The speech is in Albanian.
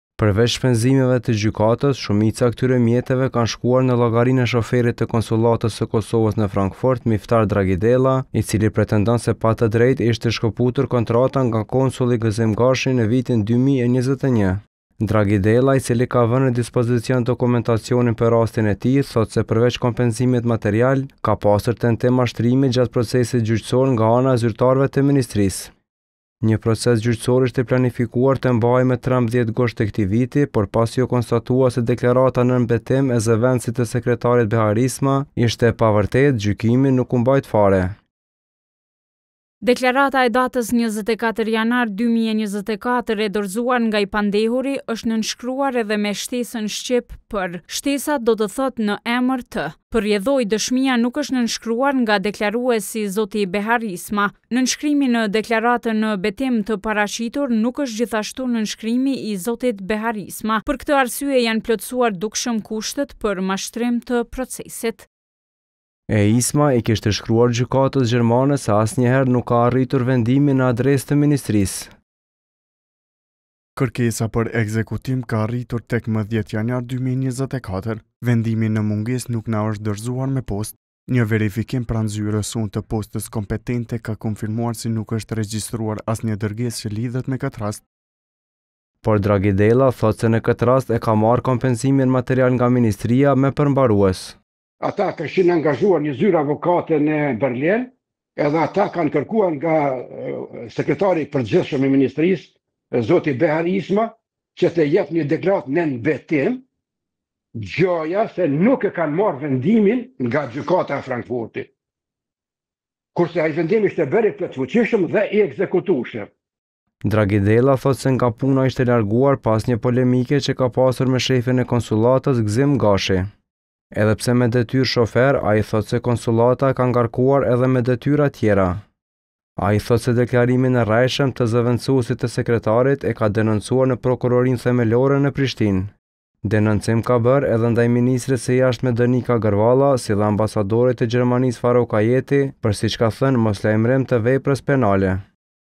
Përveç shpenzimeve të gjykatës, shumica e këtyre mjeteve kanë shkuar në llogarinë e shoferit të Konsullatës së Kosovës në Frankfurt, Miftar Dragidella, i cili pretendon se pa të drejtë ishte shkëputur kontrata nga konsulli Gëzim Gashi në vitin dy mijë e njëzet e një. Dragidella, i cili ka vënë në dispozicion dokumentacionin për rastin e tij, thotë se përveç kompenzimit material, ka pasur tentim mashtrimi gjatë procesit gjyqësor nga ana e zyrtarëve të ministrisë. Një proces gjyqësor ishte planifikuar të mbahej më 13 gusht të këtij viti, por pasi u konstatua se deklarata nën betim e zëvendësit të sekretarit Behar Isma ishte e pavërtetë, gjykimi nuk u mbajt fare. Deklarata e datës njëzet e katër janar dy mijë e njëzet e katër e dorëzuar nga i pandehuri është nënshkruar edhe me shtesën shqip për. Shtesa do të thotë në emër të. Për rrjedhojë dëshmia nuk është nënshkruar nga deklaruesi zoti Behar Isma. Nënshkrimi në deklaratën nën betim të paraqitur nuk është gjithashtu nënshkrimi i zotit Behar Isma. Për këtë arsye janë plotësuar dukshëm kushtet për mashtrim të procesit. E Isma i kishte shkruar gjykatës gjermane se asnjëherë nuk ka arritur vendimi në adresë të ministrisë. Kërkesa për ekzekutim ka arritur tek më dhjetë janar dy mijë e njëzet e katër. Vendimi në mungesë nuk na është dorëzuar me postë. Një verifikim pranë zyrës sonë të postës kompetente ka konfirmuar se nuk është regjistruar asnjë dërgesë që lidhet me këtë rast. Por Dragidella thotë se në këtë rast e ka marrë kompensimin material nga ministria me përmbarues. ata kishin angazhuar një zyrë avokate në Berlin, edhe ata kanë kërkuar nga sekretari i përgjithshëm i ministrisë, zoti Behar Isma, që të jep një deklaratë nën betim, gjoja se nuk e kanë marrë vendimin nga gjykata e Frankfurtit. Kurse ai vendim ishte bërë i plotfuqishëm dhe i ekzekutueshëm. Dragidella thotë se nga puna ishte larguar pas një polemike që ka pasur me shefin e konsullatës Gëzim Gashi. Edhe pse me detyrë shofer, ai thotë se konsullata e ka ngarkuar edhe me detyra tjera. Ai thotë se deklarimin e rrejshëm të zëvendësuesit të sekretarit e ka denoncuar në prokurorinë themelore në Prishtinë. Denoncim ka bërë edhe ndaj ministres së jashtme Donika Gërvalla si dhe ambasadorit të Gjermanisë Faruk Ajeti për siç ka thënë moslajmërim të veprës penale.